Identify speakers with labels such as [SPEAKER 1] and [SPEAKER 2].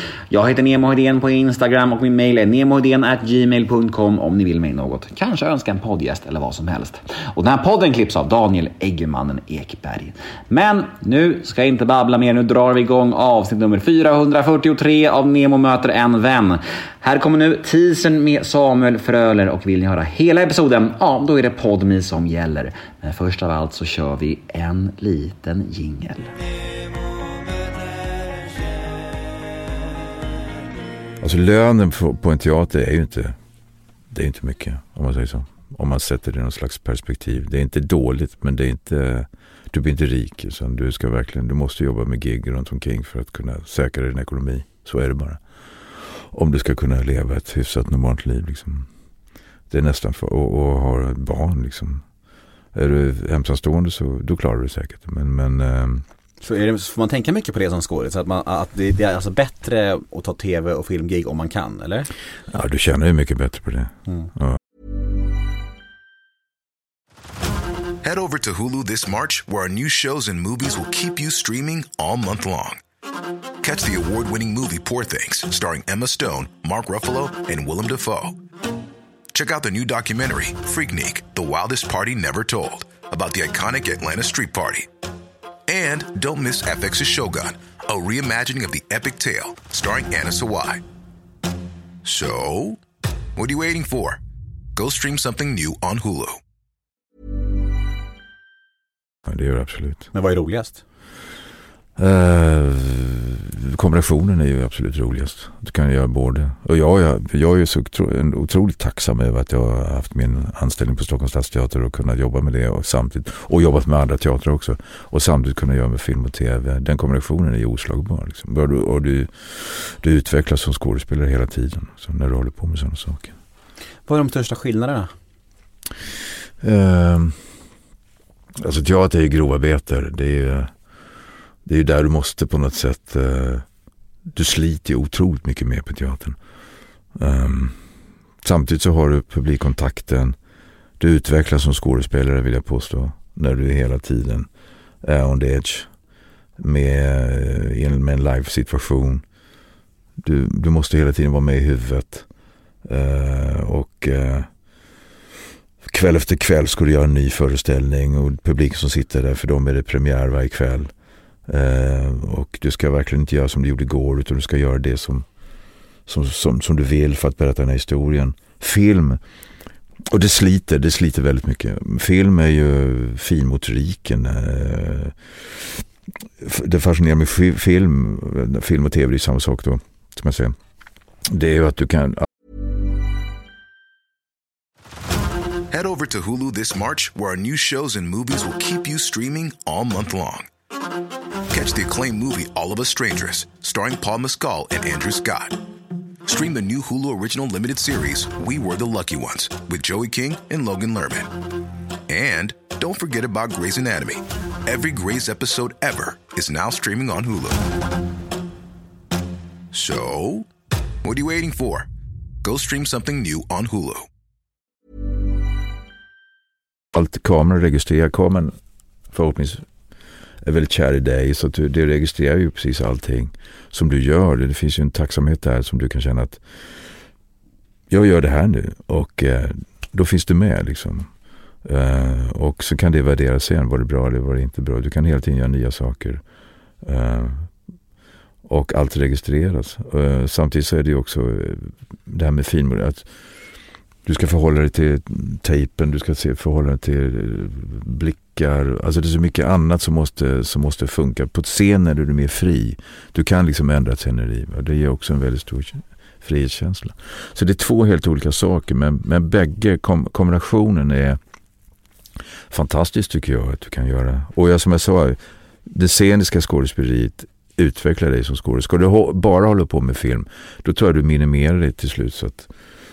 [SPEAKER 1] Jag heter Nemo Hedén på Instagram och min mail är gmail.com om ni vill mig något. Kanske önska en poddgäst eller vad som helst. Och den här podden klipps av Daniel Eggemannen Ekberg. Men nu ska jag inte babbla mer, nu drar vi igång avsnitt nummer 443 av Nemo möter en vän. Här kommer nu teasern med Samuel Möller och vill ni höra hela episoden, ja då är det Podmi som gäller. Men först av allt så kör vi en liten jingel.
[SPEAKER 2] Alltså lönen på en teater är ju inte, det är inte mycket om man säger så. Om man sätter det i någon slags perspektiv. Det är inte dåligt men det är inte, du blir inte rik. Utan du, ska verkligen, du måste jobba med gig runt omkring för att kunna säkra din ekonomi. Så är det bara. Om du ska kunna leva ett hyfsat normalt liv. Liksom. Det är nästan för, och, och ha barn liksom. Är du ensamstående så då klarar du det säkert. Men, men ähm,
[SPEAKER 3] så är det, får man tänka mycket på det som skådis? Att, att det, det, är alltså bättre att ta tv och filmgig om man kan, eller?
[SPEAKER 2] Ja, du tjänar ju mycket bättre på det. Mm. Ja.
[SPEAKER 4] Head over to Hulu this March where our new shows and movies will keep you streaming all month long. Catch the award-winning movie Poor Things starring Emma Stone, Mark Ruffalo and Willem Dafoe. Check out the new documentary, Freaknik, The Wildest Party Never Told, about the iconic Atlanta Street Party. And don't miss FX's Shogun, a reimagining of the epic tale starring Anna Sawai. So, what are you waiting for? Go stream something new on Hulu.
[SPEAKER 2] Ja, det gör det absolut.
[SPEAKER 3] Men vad är roligast?
[SPEAKER 2] Uh, kombinationen är ju absolut roligast. Du kan göra både. Och jag, jag, jag är så otroligt tacksam över att jag har haft min anställning på Stockholms stadsteater och kunnat jobba med det och samtidigt och jobbat med andra teatrar också. Och samtidigt kunna göra med film och tv. Den kombinationen är ju oslagbar. Liksom. Och, du, och du, du utvecklas som skådespelare hela tiden. Så när du håller på med sådana saker.
[SPEAKER 3] Vad är de största skillnaderna?
[SPEAKER 2] Uh, alltså teater är ju grovarbete. Det är det är ju där du måste på något sätt, eh, du sliter ju otroligt mycket mer på teatern. Um, samtidigt så har du publikkontakten, Du utvecklas som skådespelare vill jag påstå. När du hela tiden är on the edge. Med, eh, med en live-situation. Du, du måste hela tiden vara med i huvudet. Uh, och uh, kväll efter kväll ska du göra en ny föreställning och publiken som sitter där för dem är det premiär varje kväll. Eh, och du ska verkligen inte göra som du gjorde igår utan du ska göra det som, som, som, som du vill för att berätta den här historien. Film, och det sliter, det sliter väldigt mycket. Film är ju finmotoriken. Eh, det fascinerar mig, film, film och tv, det är samma sak då. Som jag säger. Det är ju att du kan
[SPEAKER 4] Head over to Hulu this March, where our new shows and movies will keep you streaming all month long. Catch the acclaimed movie All of Us Strangers, starring Paul Mescal and Andrew Scott. Stream the new Hulu original limited series We Were the Lucky Ones with Joey King and Logan Lerman. And don't forget about Grey's Anatomy. Every Grey's episode ever is now streaming on Hulu. So, what are you waiting for? Go stream something new on Hulu.
[SPEAKER 2] allt kameran registrerar. Kameran förhoppningsvis är väldigt kär i dig så att du, det registrerar ju precis allting som du gör. Det finns ju en tacksamhet där som du kan känna att jag gör det här nu och eh, då finns du med liksom. Eh, och så kan det värderas sen. Var det bra eller var det inte bra? Du kan hela tiden göra nya saker. Eh, och allt registreras. Eh, samtidigt så är det ju också eh, det här med finmodighet. Att du ska förhålla dig till tejpen, du ska se, förhålla dig till eh, blickar. Alltså det är så mycket annat som måste, som måste funka. På scenen är du mer fri. Du kan liksom ändra ett sceneri. Det ger också en väldigt stor frihetskänsla. Så det är två helt olika saker men, men bägge kom, kombinationen är fantastiskt tycker jag att du kan göra. Och jag, som jag sa, det sceniska skådespeleriet utvecklar dig som skådespelare. Ska du bara hålla på med film, då tror jag du minimerar det till slut. Så att